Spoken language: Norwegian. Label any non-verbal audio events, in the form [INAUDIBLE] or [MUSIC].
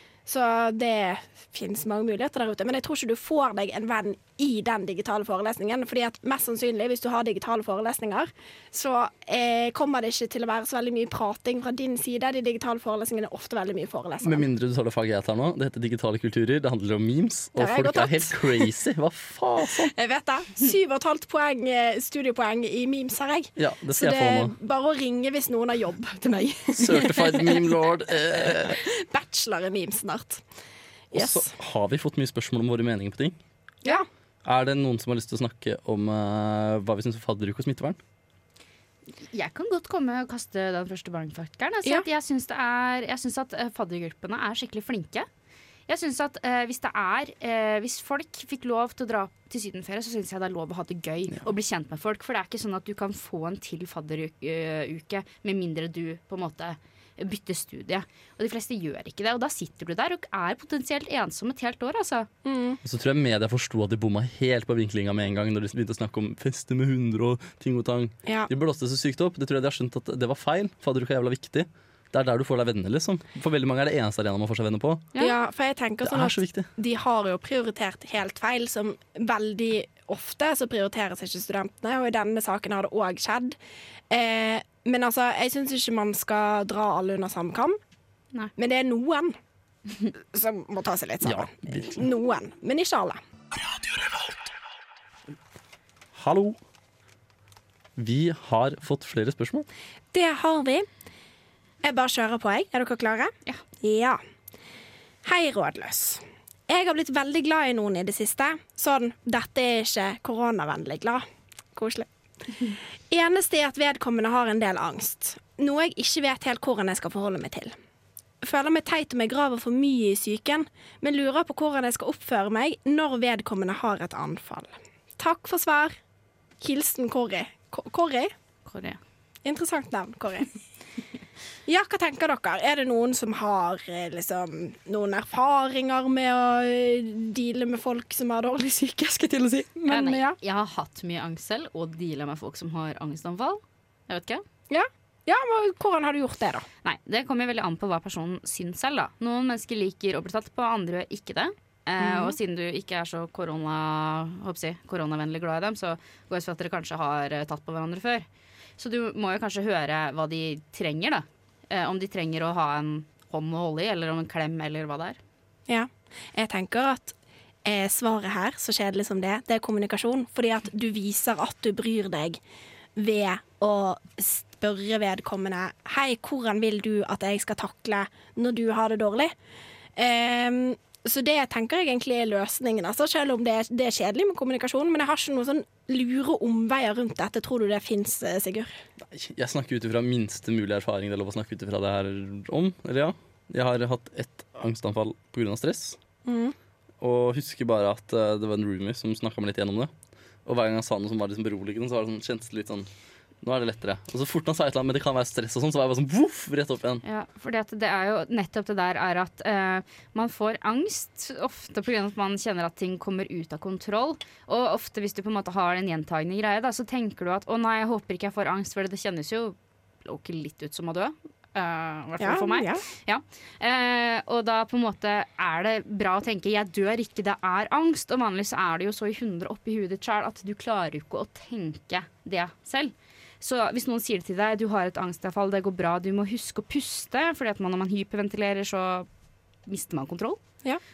Så det finnes mange muligheter der ute. Men jeg tror ikke du får deg en venn i den digitale forelesningen. fordi at mest sannsynlig, hvis du har digitale forelesninger, så eh, kommer det ikke til å være så veldig mye prating fra din side. De digitale forelesningene er ofte veldig mye Med forelesere. mindre du tar det faget jeg tar nå. Det heter digitale kulturer. Det handler om memes. Og Der er jeg folk godt er helt crazy. Hva [LAUGHS] faen? Jeg vet det. Syv og et halvt poeng, eh, studiepoeng i memes har jeg. Ja, det Så skal jeg det få er nå. bare å ringe hvis noen har jobb til meg. [LAUGHS] Certified meme lord. Eh. Bachelor i memes snart. Og Yes. så har vi fått mye spørsmål om våre meninger på ting. Ja. Er det noen som har lyst til å snakke om eh, hva vi syns om fadderuk og smittevern? Jeg kan godt komme og kaste den første brannfakkelen. Altså Ja. at Jeg syns det er- jeg syns at eh, faddergruppene er skikkelig flinke. Jeg synes at eh, Hvis det er eh, Hvis folk fikk lov til å dra til sydenferie, så syns jeg det er lov å ha det gøy og bli kjent med folk. For det er ikke sånn at du kan få en til fadderuke eh, med mindre du på en måte bytter studie. Og de fleste gjør ikke det. Og da sitter du der og er potensielt ensom et helt år, altså. Og så tror jeg media forsto at de bomma helt på vinklinga med en gang når de begynte å snakke om feste med hunder og ting og tang. Ja. De blåste så sykt opp. Det tror jeg de har skjønt at det var feil. Fadderuk er jævla viktig. Det er der du får deg venner, liksom. For veldig mange er det eneste arenaen man får seg venner på. Ja. ja, for jeg tenker Det sånn er så at viktig. de har jo prioritert helt feil, som veldig ofte så prioriteres ikke studentene, og i denne saken har det òg skjedd. Eh, men altså, jeg syns ikke man skal dra alle under samme kam, Nei. men det [LAUGHS] er noen som må ta seg litt Ja, sammen. noen, men ikke alle. Hallo. Vi har fått flere spørsmål. Det har vi. Jeg bare kjører på, jeg. Er dere klare? Ja. ja. Hei, rådløs. Jeg har blitt veldig glad i noen i det siste. Sånn 'dette er ikke koronavennlig glad'. Koselig. Eneste er at vedkommende har en del angst. Noe jeg ikke vet helt hvordan jeg skal forholde meg til. Føler meg teit om jeg graver for mye i psyken, men lurer på hvordan jeg skal oppføre meg når vedkommende har et anfall. Takk for svar. Hilsen Kåre. Ko- Kåre? Kåre. Interessant navn, Kåre. Ja, hva tenker dere? Er det noen som har eh, liksom, noen erfaringer med å eh, deale med folk som har dårlig psyke, skal jeg til å si? Men nei, ja. Jeg har hatt mye angst selv, og deala med folk som har angstanfall. Jeg vet ikke. Ja. ja, men hvordan har du gjort det, da? Nei, Det kommer veldig an på hva personen syns selv. da Noen mennesker liker å bli tatt på, andre gjør ikke det. Eh, Og siden du ikke er så korona, håper jeg, koronavennlig glad i dem, så går jeg ut fra at dere kanskje har eh, tatt på hverandre før. Så du må jo kanskje høre hva de trenger, da. Eh, om de trenger å ha en hånd å holde i, eller om en klem, eller hva det er. Ja. Jeg tenker at eh, svaret her, så kjedelig som det er, det er kommunikasjon. Fordi at du viser at du bryr deg ved å spørre vedkommende Hei, hvordan vil du at jeg skal takle når du har det dårlig? Ehm, så det tenker jeg egentlig er løsningen, altså, selv om det er, det er kjedelig med kommunikasjon. Men jeg har ikke noen sånn lure omveier rundt dette. Tror du det fins, Sigurd? Jeg snakker ut ifra minste mulig erfaring det er lov å snakke ut ifra det her om. Eller ja. Jeg har hatt ett angstanfall pga. stress. Mm. Og husker bare at eh, det var en roomie som snakka meg litt gjennom det. Og hver gang jeg sa noe som var liksom beroligende, så var det sånn, kjentes det litt sånn Nå er det lettere. Og så fort han sa et eller annet, men det kan være stress og sånn, så var jeg bare sånn voff, rett opp igjen. Ja, for det, er jo nettopp det der er at eh, man får angst ofte pga. at man kjenner at ting kommer ut av kontroll. Og ofte hvis du på en måte har en gjentagende greie, da, så tenker du at å nei, jeg håper ikke jeg får angst, for det kjennes jo ikke litt ut som å dø. Eh, I hvert fall for meg. ja. Eh, og da på en måte er det bra å tenke 'jeg dør ikke, det er angst'. Og vanligvis er det jo så i hundre oppi huet ditt sjøl at du klarer jo ikke å tenke det selv. Så hvis noen sier det til deg 'du har et angstavfall, det går bra, du må huske å puste', fordi at man, når man hyperventilerer, så mister man kontroll. Ja.